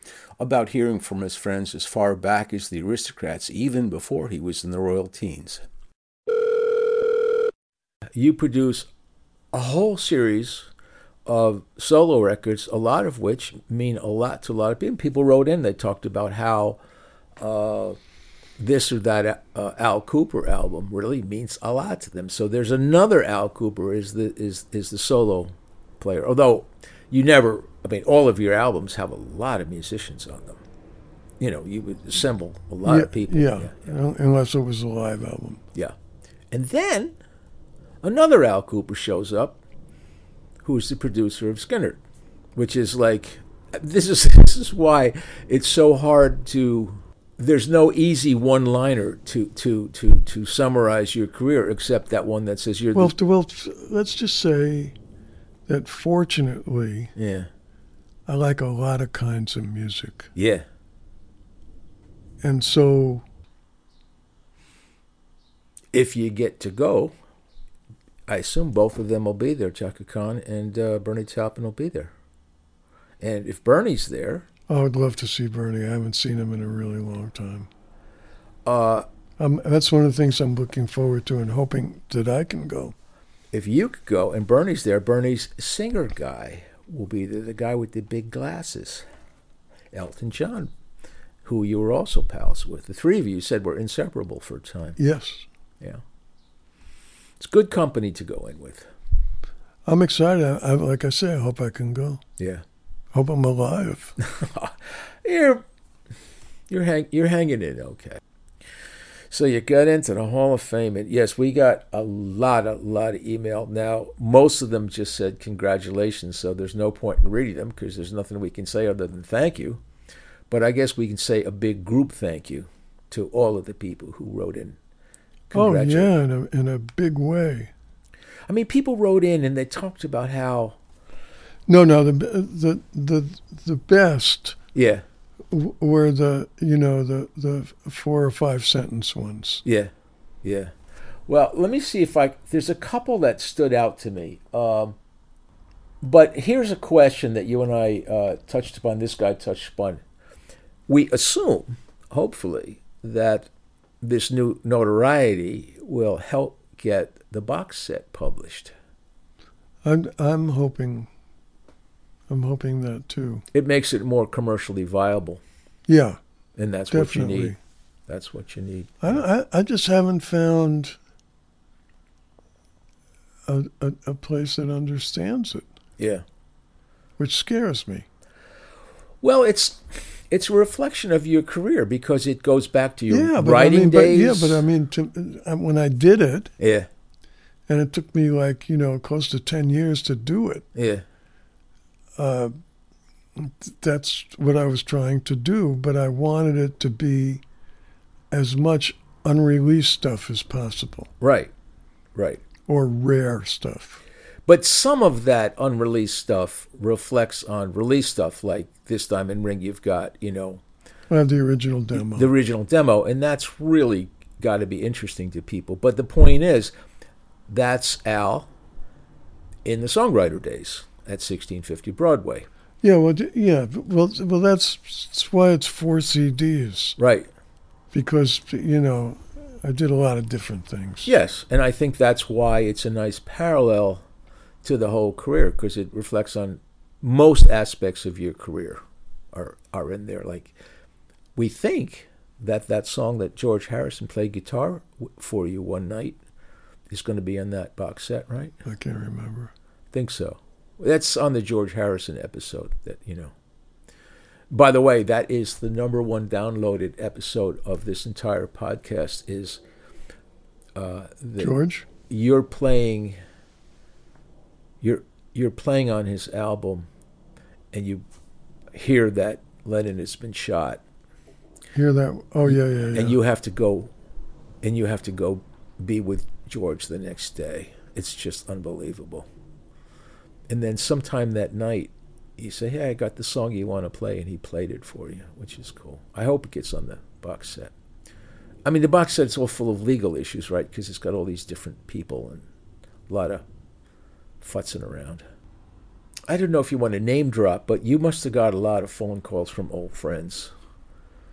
about hearing from his friends as far back as the aristocrats, even before he was in the royal teens. You produce a whole series of solo records, a lot of which mean a lot to a lot of people. People wrote in, they talked about how uh, this or that uh, Al Cooper album really means a lot to them. So there's another Al Cooper is the is is the solo player. Although you never, I mean, all of your albums have a lot of musicians on them. You know, you would assemble a lot yeah, of people. yeah, yeah, yeah. un- unless it was a live album. Yeah. And then another Al Cooper shows up, who's the producer of Skinner, which is like this is this is why it's so hard to there's no easy one-liner to to to to summarize your career except that one that says you're Well, the, t- well, t- let's just say that fortunately, yeah I like a lot of kinds of music, yeah and so if you get to go I assume both of them will be there Chaka Khan and uh, Bernie Taupin will be there and if Bernie's there I would love to see Bernie. I haven't seen him in a really long time. uh Um, that's one of the things I'm looking forward to and hoping that I can go. if you could go and Bernie's there, Bernie's singer guy will be the, the guy with the big glasses, Elton John, who you were also pals with. The three of you said were inseparable for a time. Yes, Yeah. It's good company to go in with. I'm excited. I, I, like I say, I hope I can go. Yeah. Hope I'm alive. you're you're hang, you're hanging it okay. So you got into the Hall of Fame, and yes, we got a lot, a lot of email. Now most of them just said congratulations, so there's no point in reading them because there's nothing we can say other than thank you. But I guess we can say a big group thank you to all of the people who wrote in. oh Congratu- yeah, in a, in a big way. I mean, people wrote in and they talked about how No, no, the the the the best yeah, w- were the you know the the four or five sentence ones. Yeah, yeah. Well, let me see if I. There's a couple that stood out to me. Um, but here's a question that you and I uh, touched upon. This guy touched upon. We assume, hopefully, that this new notoriety will help get the box set published. I'm I'm hoping. I'm hoping that too. It makes it more commercially viable, Yeah, and that's what you need. definitely. That's what you need. I, I I just haven't found a, a a place that understands it, Yeah. which scares me. Well, it's it's a reflection of your career because it goes back to your yeah, but writing I mean, days. but um, yeah, but I mean, to, uh, when I did it, Yeah, and it took me like you know close to ten years to do it. yeah, uh, that's what I was trying to do, but I wanted it to be as much unreleased stuff as possible right, right. or rare stuff. But some of that unreleased stuff reflects on released stuff, like this diamond ring you've got, you know, I have the original demo. the original demo, and that's really got to be interesting to people. But the point is, that's Al in the songwriter days at 1650 Broadway, yeah, well, d- yeah, well, well, that's, that's why it's four CDs right? because you know I did a lot of different things. Yes, and I think that's why it's a nice parallel to the whole career because it reflects on most aspects of your career are are in there. Like we think that that song that George Harrison played guitar w- for you one night is going to be in that box set, right? I can't remember. Think so. That's on the George Harrison episode that you know. By the way, that is the number one downloaded episode of this entire podcast. Is uh, the George, you're playing you're you're playing on his album and you hear that Lennon has been shot hear that? Oh yeah, yeah, yeah. and you have to go and you have to go be with George the next day. It's just unbelievable. And then sometime that night you say, "Hey, I got the song you want to play," and he played it for you, which is cool. I hope it gets on the box set. I mean, the box set's all full of legal issues, right? Because it's got all these different people and a lot of futzing around. I don't know if you want to name drop, but you must have got a lot of phone calls from old friends